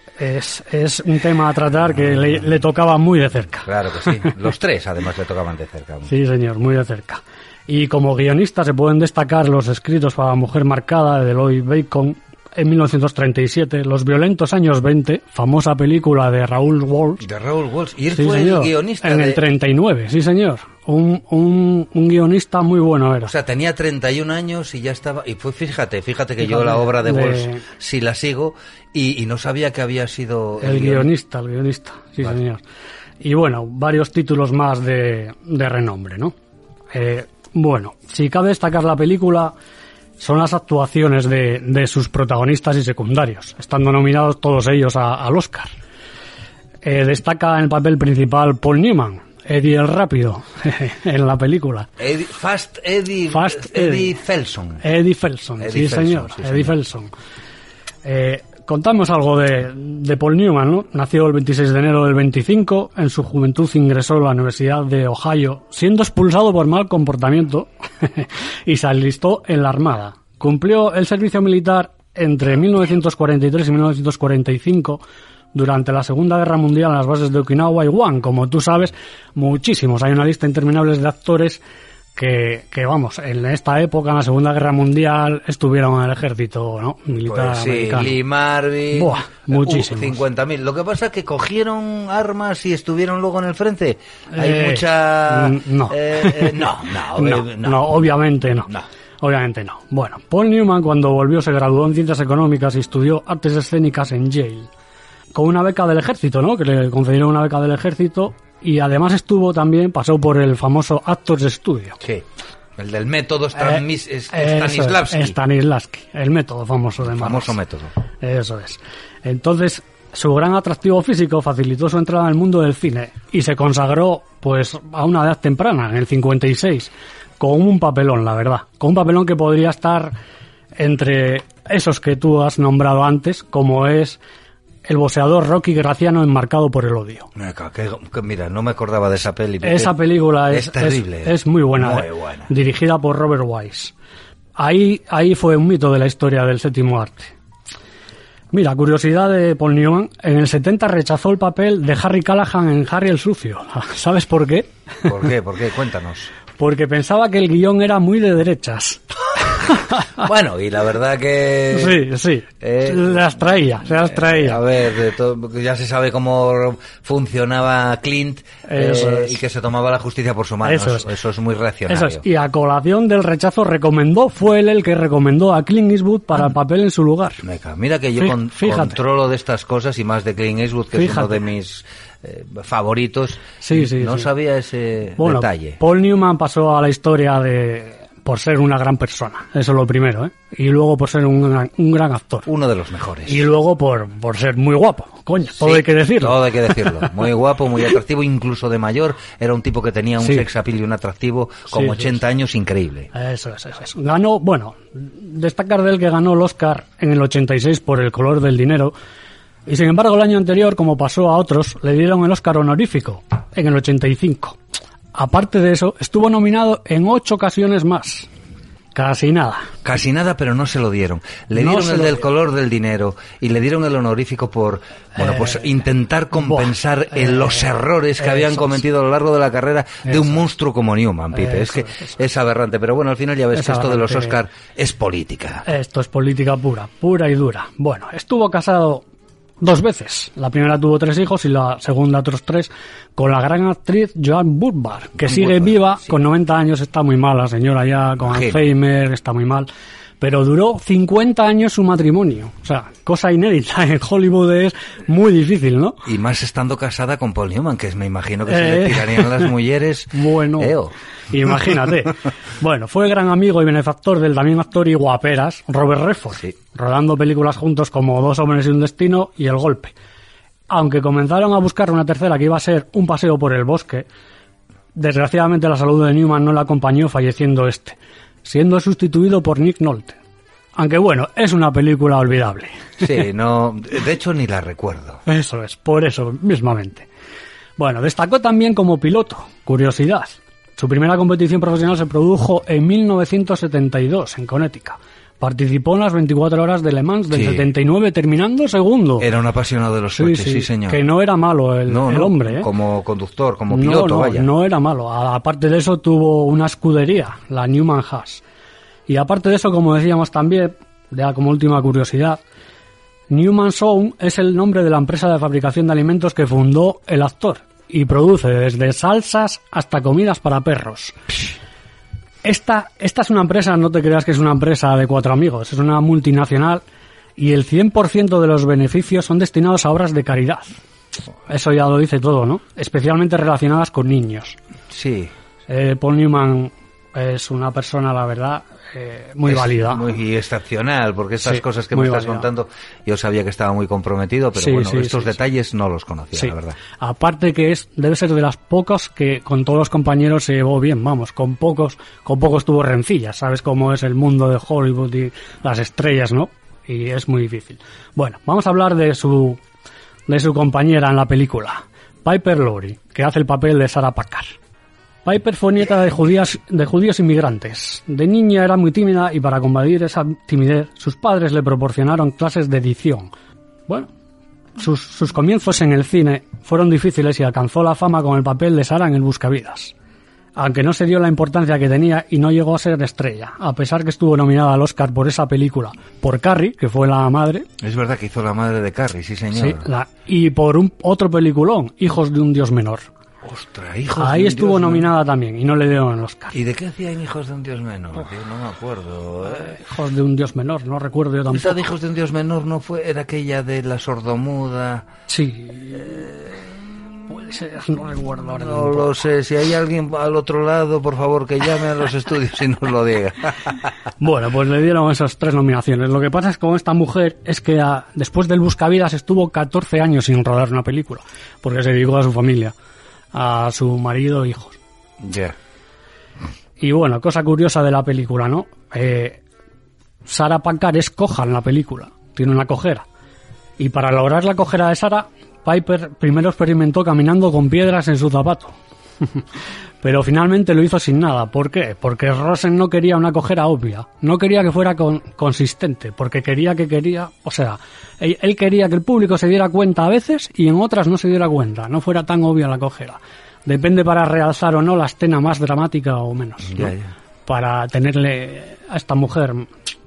Es, es un tema a tratar que le, le tocaba muy de cerca. Claro que sí. Los tres, además, le tocaban de cerca. Sí, señor, muy de cerca. Y como guionista se pueden destacar los escritos para la mujer marcada de Lloyd Bacon en 1937, Los violentos años 20, famosa película de Raúl Walsh. De Raúl Walsh. Y él fue el guionista. En el 39, sí señor. Un, un, un, guionista muy bueno era. O sea, tenía 31 años y ya estaba... Y fue, fíjate, fíjate que yo la obra de, Walsh sí la sigo y, y, no sabía que había sido... El, guionista, el guionista, sí señor. Y bueno, varios títulos más de, de renombre, ¿no? Eh, bueno, si cabe destacar la película, son las actuaciones de, de sus protagonistas y secundarios, estando nominados todos ellos a, al Oscar. Eh, destaca en el papel principal Paul Newman, Eddie el Rápido, en la película. Eddie, Fast Eddie, Fast Eddie, Felson. Eddie Felson, Eddie sí, Felson, señor, sí, Eddie Felson. Eh, contamos algo de, de, Paul Newman, ¿no? Nació el 26 de enero del 25, en su juventud ingresó a la Universidad de Ohio, siendo expulsado por mal comportamiento y se alistó en la Armada. Cumplió el servicio militar entre 1943 y 1945 durante la Segunda Guerra Mundial en las bases de Okinawa y Guam. Como tú sabes, muchísimos. Hay una lista interminable de actores que, que, vamos, en esta época, en la Segunda Guerra Mundial, estuvieron en el ejército ¿no? militar pues sí, americano. Lee Marvin, Buah, muchísimos. 50.000. Lo que pasa es que cogieron armas y estuvieron luego en el frente. Hay Eh, mucha... mm, no. eh, eh, no, no, No, eh, no, obviamente no. No. Obviamente no. Bueno, Paul Newman cuando volvió se graduó en Ciencias Económicas y estudió Artes Escénicas en Yale. Con una beca del ejército, ¿no? Que le concedieron una beca del ejército y además estuvo también, pasó por el famoso Actors Studio. Sí. El del método Stanis- Eh, es, Stanislavski. Stanislavski, el método famoso de Marras. famoso método. Eso es. Entonces, Su gran atractivo físico facilitó su entrada al mundo del cine y se consagró pues a una edad temprana, en el 56, con un papelón, la verdad, con un papelón que podría estar entre esos que tú has nombrado antes, como es el boxeador Rocky Graciano enmarcado por el odio. mira, no me acordaba de esa peli. Esa película es, terrible. Es, muy, buena, muy buena, dirigida por Robert Wise. Ahí, ahí fue un mito de la historia del séptimo arte. Mira, curiosidad de Paul Newman, en el 70 rechazó el papel de Harry Callahan en Harry el Sucio. ¿Sabes por qué? ¿Por qué? ¿Por qué? Cuéntanos. Porque pensaba que el guion era muy de derechas. bueno, y la verdad que... Sí, sí. Eh, se las traía, se las traía. a ver, ya se sabe cómo funcionaba Clint eh, y que se tomaba la justicia por su mano. Eso es, eso es muy reaccionario. Eso es. Y a colación del rechazo recomendó, fue él el que recomendó a Clint Eastwood para el papel en su lugar. Mira que yo controlo de estas cosas y más de Clint Eastwood, que es uno de mis eh, favoritos. Sí, sí, no sabía ese detalle. Paul Newman pasó a la historia de por ser una gran persona, eso es lo primero, ¿eh? Y luego por ser un gran, un gran actor. Uno de los mejores. Y luego por, por ser muy guapo, coño, todo hay que decirlo. Todo hay que decirlo. Muy guapo, muy atractivo, incluso de mayor. Era un tipo que tenía un sex appeal y un atractivo con 80 años increíble. Eso es, eso es. Ganó, bueno, destacar de él que ganó el Oscar en el 86 por El color del dinero. Y sin embargo, el año anterior, como pasó a otros, le dieron el Oscar honorífico en el 85. Aparte de eso, estuvo nominado en ocho ocasiones más. Casi nada. Casi nada, pero no se lo dieron. Le dieron el del color del dinero y le dieron el honorífico por, bueno, pues eh, intentar compensar en los errores que habían cometido a lo largo de la carrera de un monstruo como Newman, Pipe. es que es aberrante, pero bueno, al final ya ves que esto de los Oscar es política. Esto es política pura, pura y dura. Bueno, estuvo casado dos veces. La primera tuvo tres hijos y la segunda otros tres con la gran actriz Joan Burbar, que sigue viva con 90 años, está muy mal la señora ya, con Alzheimer, está muy mal pero duró 50 años su matrimonio. O sea, cosa inédita. En Hollywood es muy difícil, ¿no? Y más estando casada con Paul Newman, que me imagino que se le eh. tirarían las mujeres. Bueno, imagínate. bueno, fue gran amigo y benefactor del también actor y guaperas Robert Redford, rodando películas juntos como Dos hombres y un destino y El golpe. Aunque comenzaron a buscar una tercera que iba a ser Un paseo por el bosque, desgraciadamente la salud de Newman no la acompañó falleciendo este siendo sustituido por Nick Nolte. Aunque bueno, es una película olvidable. Sí, no, de hecho ni la recuerdo. Eso es, por eso mismamente. Bueno, destacó también como piloto, curiosidad. Su primera competición profesional se produjo en 1972 en Connecticut. Participó en las 24 horas de Le Mans del 79 terminando segundo. Era un apasionado de los coches, sí, señor. Que no era malo el, hombre. ¿eh? Como conductor, como piloto, no, vaya. No era malo. Aparte de eso tuvo una escudería, la Newman Haas. Y aparte de eso, como decíamos también, ya como última curiosidad, Newman Sound es el nombre de la empresa de fabricación de alimentos que fundó el actor y produce desde salsas hasta comidas para perros. Esta, esta es una empresa, no te creas que es una empresa de cuatro amigos, es una multinacional y el 100% de los beneficios son destinados a obras de caridad. Eso ya lo dice todo, ¿no? Especialmente relacionadas con niños. Sí. Eh, Paul Newman es una persona, la verdad, eh, muy válida. Muy excepcional, porque estas cosas que me estás contando, yo sabía que estaba muy comprometido, pero bueno, estos detalles no los conocía, la verdad. Aparte que es, debe ser de las pocas que con todos los compañeros se llevó bien, vamos, con pocos, con pocos tuvo rencillas, sabes cómo es el mundo de Hollywood y las estrellas, ¿no? Y es muy difícil. Bueno, vamos a hablar de su, de su compañera en la película, Piper Laurie, que hace el papel de Sarah Packard. Piper fue nieta de, judías, de judíos inmigrantes. De niña era muy tímida y para combatir esa timidez, sus padres le proporcionaron clases de edición. Bueno, sus, sus comienzos en el cine fueron difíciles y alcanzó la fama con el papel de Sara en El Buscavidas. Aunque no se dio la importancia que tenía y no llegó a ser estrella, a pesar que estuvo nominada al Oscar por esa película, por Carrie, que fue la madre. Es verdad que hizo la madre de Carrie, sí señor. Sí, y por un otro peliculón, Hijos de un Dios menor. Ostras, hijos Ahí estuvo nominada también y no le dieron el Oscar. ¿Y de qué hacían Hijos de un Dios menor? no me acuerdo. ¿eh? Hijos de un Dios menor, no recuerdo yo tampoco. ¿Esa de Hijos de un Dios menor no fue era aquella de la sordomuda? Sí. Eh, no recuerdo ahora. No lo sé, si hay alguien al otro lado, por favor, que llame a los estudios y nos lo diga. bueno, pues le dieron esas tres nominaciones. Lo que pasa es que con esta mujer es que después del Buscavidas estuvo 14 años sin rodar una película, porque se dedicó a su familia, a su marido e hijos. Ya. Y bueno, cosa curiosa de la película, ¿no? Eh, Sara Pankar es coja en la película, tiene una cojera. Y para lograr la cojera de Sara, Piper primero experimentó caminando con piedras en su zapato. Pero finalmente lo hizo sin nada. ¿Por qué? Porque Rosen no quería una cojera obvia. No quería que fuera consistente. Porque quería que quería. O sea, él, quería que el público se diera cuenta a veces y en otras no se diera cuenta. No fuera tan obvia la cojera. Depende para realzar o no la escena más dramática o menos. Para tenerle a esta mujer